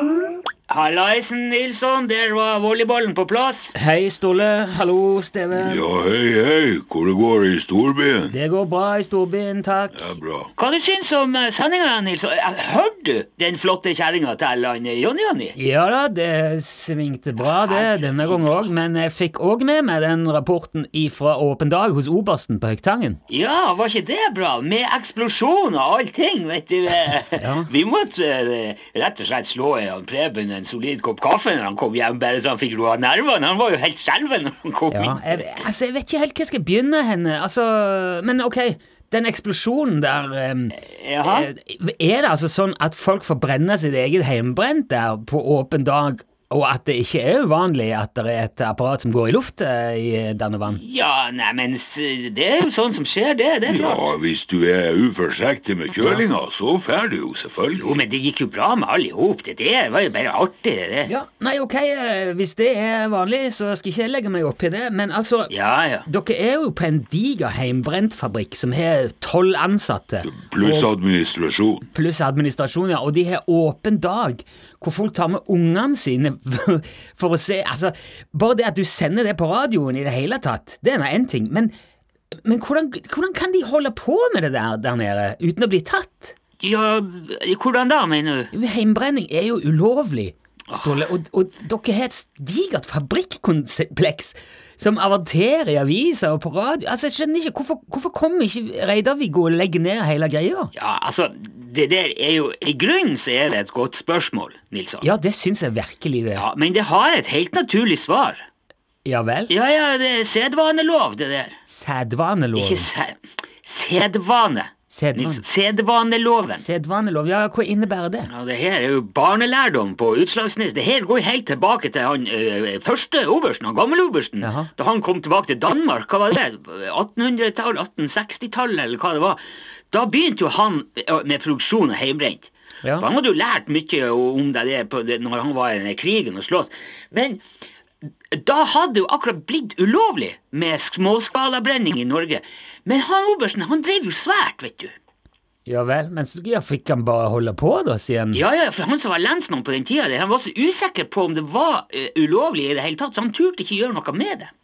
Hallaisen, Nilsson. Der var volleyballen på plass. Hei, Ståle. Hallo, Steve. Ja, hei, hei, hvor det går i storbyen? Det går bra i storbyen, takk. Ja, bra. Hva du syns om sendinga, Nilsson? Eh, Hørte du den flotte kjerringa til han, eh, Jonny Jonny? Ja da, det svingte bra det denne gangen òg, men jeg fikk òg med meg den rapporten ifra Åpen dag hos obersten på Høgtangen. Ja, var ikke det bra? Med eksplosjon og allting, vet du. eh. Ja. Vi måtte eh, rett og slett slå i han Preben en solid kopp kaffe når han kom hjem, bare så han fikk roa nervene. Han var jo helt skjelven når han kom Ja, inn. jeg, altså, jeg vet ikke helt hvor jeg skal begynne henne, altså Men ok, den eksplosjonen der em, Jaha. eh, Er det altså sånn at folk forbrenner sitt eget hjemmebrent der på Åpen dag, og at det ikke er uvanlig at det er et apparat som går i luft eh, i Dannevann? Ja, nei, men s- det er jo sånn som skjer, det. Det er bra. Ja, hvis du er uforsiktig med kjølinga, så fær du jo Jo, selvfølgelig. men det gikk jo bra med alle i hop. Det der var jo bare artig, det der. Ja, nei, ok, eh, hvis det er vanlig, så skal ikke jeg legge meg opp i det, men altså Ja, ja. Dere er jo på en diger heimbrentfabrikk som har tolv ansatte, Pluss administrasjon. pluss administrasjon, ja, og de har åpen dag, hvor folk tar med ungene sine for, for å se Altså, bare det at du sender det på radioen i det hele tatt, det er nå én ting, men, men hvordan, hvordan kan de holde på med det der der nede uten å bli tatt? Ja, hvordan da, mener du? Heimbrenning er jo ulovlig, Ståle, og, og dere har et digert fabrikkompleks som averterer i aviser og på radio. Altså, jeg skjønner ikke, Hvorfor, hvorfor kommer ikke Reidarviggo og legger ned hele greia? Ja, altså, det der er jo I grunnen så er det et godt spørsmål, Nilsson. Ja, det syns jeg virkelig det. Ja, men det har et helt naturlig svar. Ja vel? Ja, ja, det er sedvanelov, det der. Sedvanelov. Ikke se... Sedvane. Nilsson. Sedvan. Sedvaneloven. Sedvanelov, ja, hva innebærer det? Ja, det her er jo barnelærdom på Utslagsnes. Det her går jo helt tilbake til han ø, første obersten, han gammelobersten. Jaha. Da han kom tilbake til Danmark, hva var det? 1800-tallet, 1860-tallet, eller hva det var. Da begynte jo han ø, med produksjon av heimbrent. Ja. Da hadde jo lært mye om det der på, det- når han var i den krigen og slåss. Men da hadde det jo akkurat blitt ulovlig med småskalabrenning i Norge. Men han obersten, han drev jo svært, vet du. Ja vel, men så ja, fikk han bare holde på, da, siden Ja, ja, for han som var lensmann på den tida, der, han var så usikker på om det var eh, ulovlig i det hele tatt, så han turte ikke gjøre noe med det.